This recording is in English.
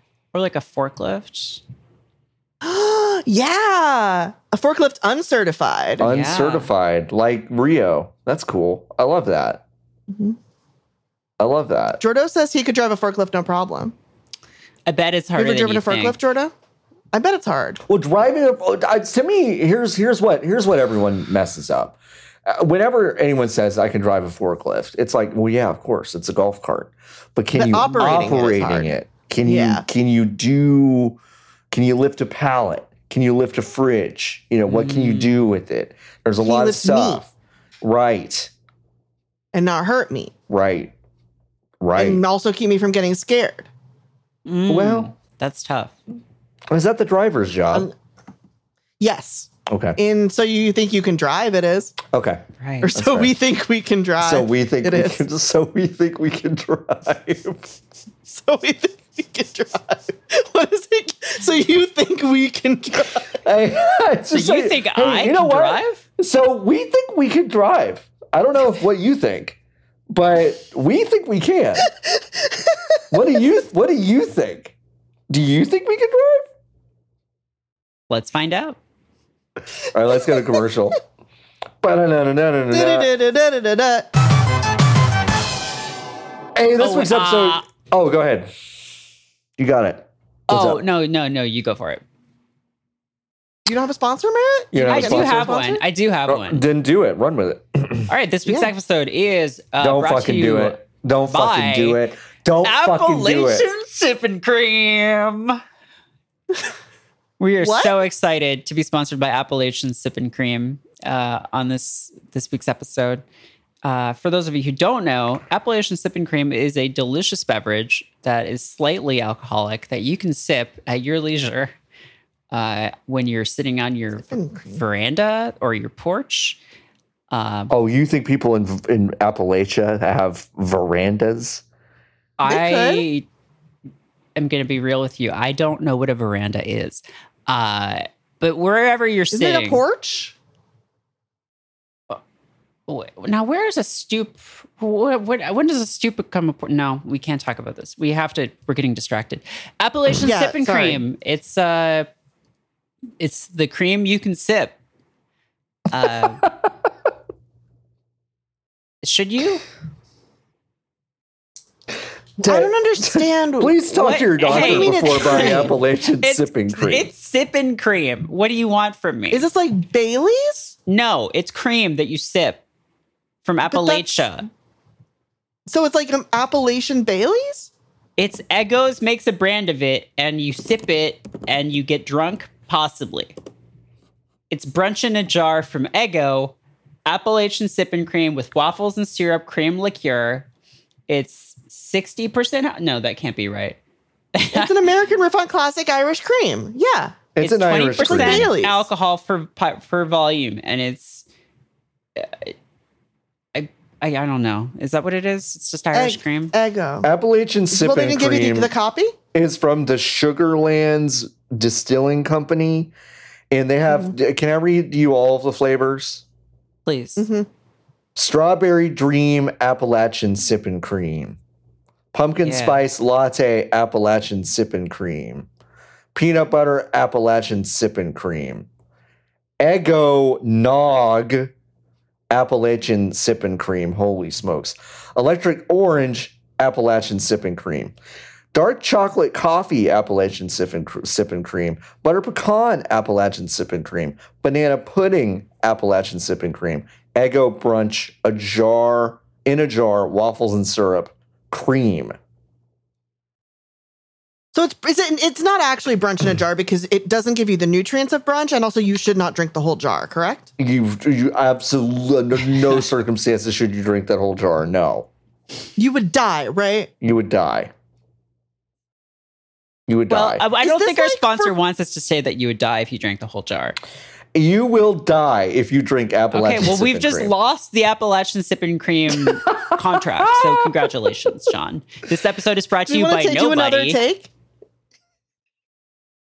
or like a forklift yeah, a forklift uncertified. Oh. yeah. Uncertified, like Rio. That's cool. I love that. Mhm. I love that. Jordo says he could drive a forklift no problem. I bet it's Have harder you ever than driven you a forklift, think Jordo? I bet it's hard. Well, driving a, oh, I- to me here's here's what here's what everyone messes up. Uh, Whenever anyone says I can drive a forklift, it's like, well, yeah, of course, it's a golf cart. But can But you operating it is operating, hard. it? Can Yeah. you can you do? Can you lift a pallet? Can you lift a fridge? You know what can you do with it? There's a Mm. Can you lot of lift stuff. Right, and not hurt me, right, right. and also keep me from getting scared. Mm, Well- that's tough Is that the driver's job? Um, Yes, okay, and so you think you can drive? It is, okay. right or so right. we think we can drive. So we think it we is. can, so we think we can drive. So we think we can drive. What is it? So you think we can drive? I, I just so you say, think hey, I you know can what? drive So we think we can drive. I don't know if what you think, but we think we can. What do you What do you think? Do you think we can drive? Let's find out. All right, let's go to commercial. Ba-da-da-da-da-da-da. Da-da-da-da-da-da-da. Hey, this Oh, week's uh, episode. oh, go ahead. You got it. What's oh up? no, no, no! You go for it. You don't have a sponsor, Merritt? You don't I have a do sponsor? have one. I do have Oh, one. Then do it. Run with it. All right, this week's Yeah. episode is uh, Don't brought to fucking you do it. Don't fucking by do it. Don't fucking do it. Appalachian Sipping Cream. we are What? so excited to be sponsored by Appalachian Sipping Cream uh, on this this week's episode. Uh, for those of you who don't know, Appalachian Sipping Cream is a delicious beverage that is slightly alcoholic that you can sip at your leisure uh, when you're sitting on your Sipping cream. veranda or your porch. Um, Oh, you think people in in Appalachia have verandas? I am going to be real with you. I don't know what a veranda is. Uh, but wherever you're Isn't sitting, it a porch? Wait, now where is a stoop? What, what, when does a stoop become a por- No, we can't talk about this. We have to. We're getting distracted. Appalachian Yeah, sip and sorry. cream. It's uh, it's the cream you can sip. Uh, should you? I don't understand. Please talk What? to your doctor Hey, I mean, it's before buying cream. Appalachian sipping cream. It's sipping cream. What do you want from me? Is this like Bailey's? No, it's cream that you sip from Appalachia. So it's like an Appalachian Bailey's? It's Eggo's makes a brand of it, and you sip it and you get drunk, possibly. It's brunch in a jar from Eggo, Appalachian sipping cream with waffles and syrup, cream liqueur. It's 60%. No, that can't be right. It's an American Refined Classic Irish Cream. Yeah. It's an Irish cream. Like Bailey's. alcohol for pi- for volume, and it's uh, I, I I don't know. Is that what it is? It's just Irish Egg- cream. Eggo. Appalachian well, sipping they didn't give cream you the copy? is from the Sugarlands Distilling Company, and they have. Hmm. Can I read you all of the flavors? Please, Mhm. Strawberry Dream Appalachian Sippin' Cream. Pumpkin Yeah. Spice Latte Appalachian Sippin' Cream. Peanut Butter Appalachian Sippin' Cream. Eggo Nog Appalachian Sippin' Cream. Holy smokes. Electric Orange Appalachian Sippin' Cream. Dark chocolate coffee Appalachian sip and, cr- sip and cream, butter pecan Appalachian sip and cream, banana pudding Appalachian sip and cream, Eggo brunch, a jar in a jar, waffles and syrup, cream. So it's is it, it's not actually brunch in a jar because it doesn't give you the nutrients of brunch, and also you should not drink the whole jar, correct? You you absolutely no, no circumstances should you drink that whole jar. No, You would die, right? you would die. You would Well, uh, die. I, I Is don't this think our like sponsor for- wants us to say that you would die if you drank the whole jar. you will die if you drink Appalachian. okay, well, sip we've and just cream. lost the Appalachian Sip and Cream contract. So, congratulations, John. This episode is brought to Do you you, want by to do another nobody. take?